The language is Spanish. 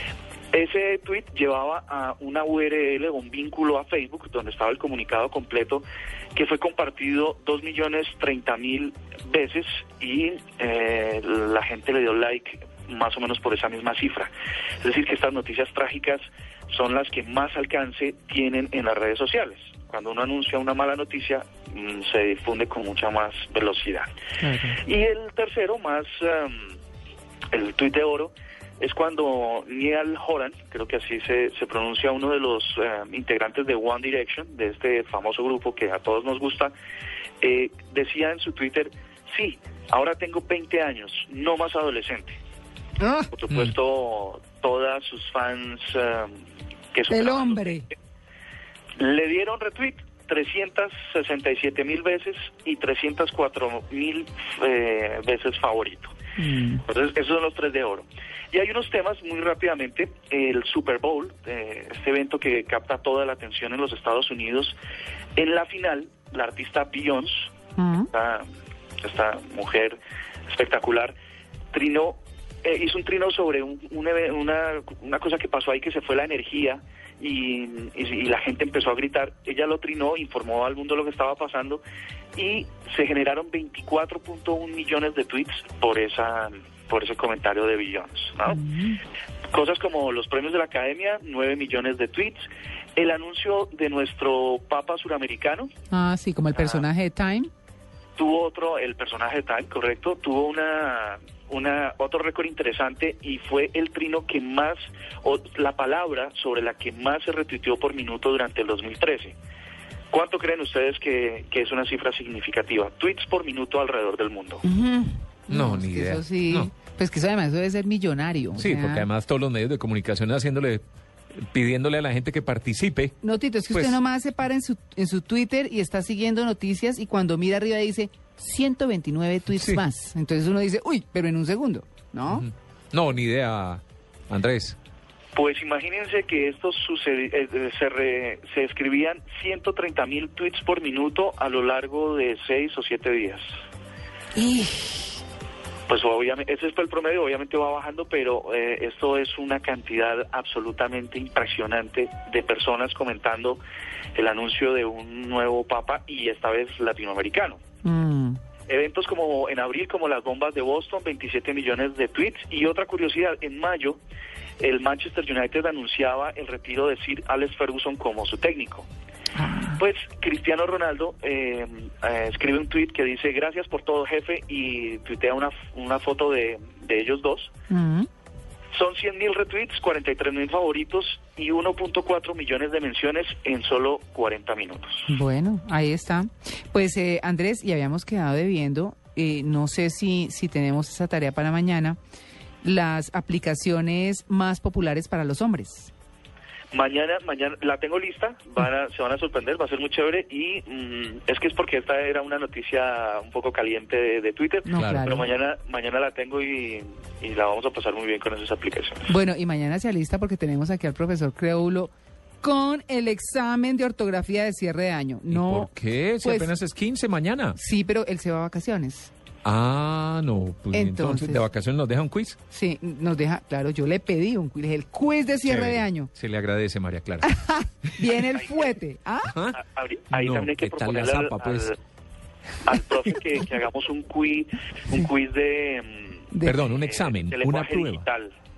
Ese tweet llevaba a una URL o un vínculo a Facebook donde estaba el comunicado completo que fue compartido 2 millones 30 mil veces y eh, la gente le dio like más o menos por esa misma cifra. Es decir, que estas noticias trágicas son las que más alcance tienen en las redes sociales. Cuando uno anuncia una mala noticia, mm, se difunde con mucha más velocidad. claro. Y el tercero, más em, el tuit de oro, es cuando Neal Horan, creo que así se, se pronuncia uno de los em, integrantes de One Direction, de este famoso grupo que a todos nos gusta, eh, decía en su Twitter, sí, ahora tengo 20 años, no más adolescente. Ah, Por supuesto, todas sus fans em, que el superaban los hombre. le dieron retweet 367 mil veces y 304 mil eh, veces favorito. Mm. Entonces, esos son los tres de oro. Y hay unos temas muy rápidamente. El Super Bowl, eh, este evento que capta toda la atención en los Estados Unidos. En la final, la artista Beyoncé Ah, esta, esta mujer espectacular, trinó, eh, hizo un trino sobre un- un eve- una, una cosa que pasó ahí que se fue la energía y, y- y la gente empezó a gritar. Ella lo trinó, informó al mundo lo que estaba pasando y se generaron 24.1 millones de tweets por esa por ese comentario de Billions, ¿no? Mm. Cosas como los premios de la Academia, 9 millones de tweets, el anuncio de nuestro Papa suramericano, Ah, sí, como el personaje de Time. tuvo otro, el personaje tal, correcto, tuvo una, una otro récord interesante y fue el trino que más, o la palabra sobre la que más se retuiteó por minuto durante el 2013. ¿Cuánto creen ustedes que, que es una cifra significativa? Tweets por minuto alrededor del mundo. No, ni es que idea. Eso sí. No. Pues que eso además debe ser millonario. o Sí, sea, porque además todos los medios de comunicación haciéndole, pidiéndole a la gente que participe. No, Tito, es que Pues- usted nomás se para en su, en su Twitter y está siguiendo noticias y cuando mira arriba dice 129 tweets Sí. más. Entonces uno dice, uy, pero en un segundo, ¿no? No, ni idea, Andrés. Pues imagínense que esto sucedi- eh, eh, se, re- se escribían 130 mil tweets por minuto a lo largo de 6 o 7 días. Y Pues obviamente, ese fue el promedio, obviamente va bajando, pero eh, esto es una cantidad absolutamente impresionante de personas comentando el anuncio de un nuevo papa y esta vez latinoamericano. Mm. Eventos como en abril, como las bombas de Boston, 27 millones de tweets. Y otra curiosidad, en mayo, el Manchester United anunciaba el retiro de Sir Alex Ferguson como su técnico. Pues Cristiano Ronaldo eh, eh, escribe un tweet que dice gracias por todo jefe y tuitea una, una foto de, de ellos dos. Mm. Son 100 mil retweets, 43 mil favoritos y 1.4 millones de menciones en solo 40 minutos. Bueno, ahí está. Pues eh, Andrés, y habíamos quedado debiendo, eh, no sé si, si tenemos esa tarea para mañana, las aplicaciones más populares para los hombres. Mañana, mañana, la tengo lista, van a- se van a sorprender, va a ser muy chévere y mm, es que es porque esta era una noticia un poco caliente de, de Twitter, No, Claro. claro. pero mañana, mañana la tengo y, y la vamos a pasar muy bien con esas aplicaciones. Bueno, y mañana se alista porque tenemos aquí al profesor Creulo con el examen de ortografía de cierre de año. ¿Y No, ¿Por qué? Si pues- apenas es 15 mañana. Sí, pero él se va a vacaciones. Ah, no. Pues, entonces, Entonces. de vacaciones nos deja un quiz. Sí, nos deja, claro, yo le pedí un quiz, el quiz de cierre de Chévere. año. Se le agradece, María Clara. Viene el fuete. ¿Ah? Ajá. A- abri- Ahí No, también hay que ¿qué tal la proponerle al, zapa, pues? al- al profe que, que hagamos un quiz, un quiz de... mm, De- Perdón, un eh, examen, de una lenguaje prueba digital.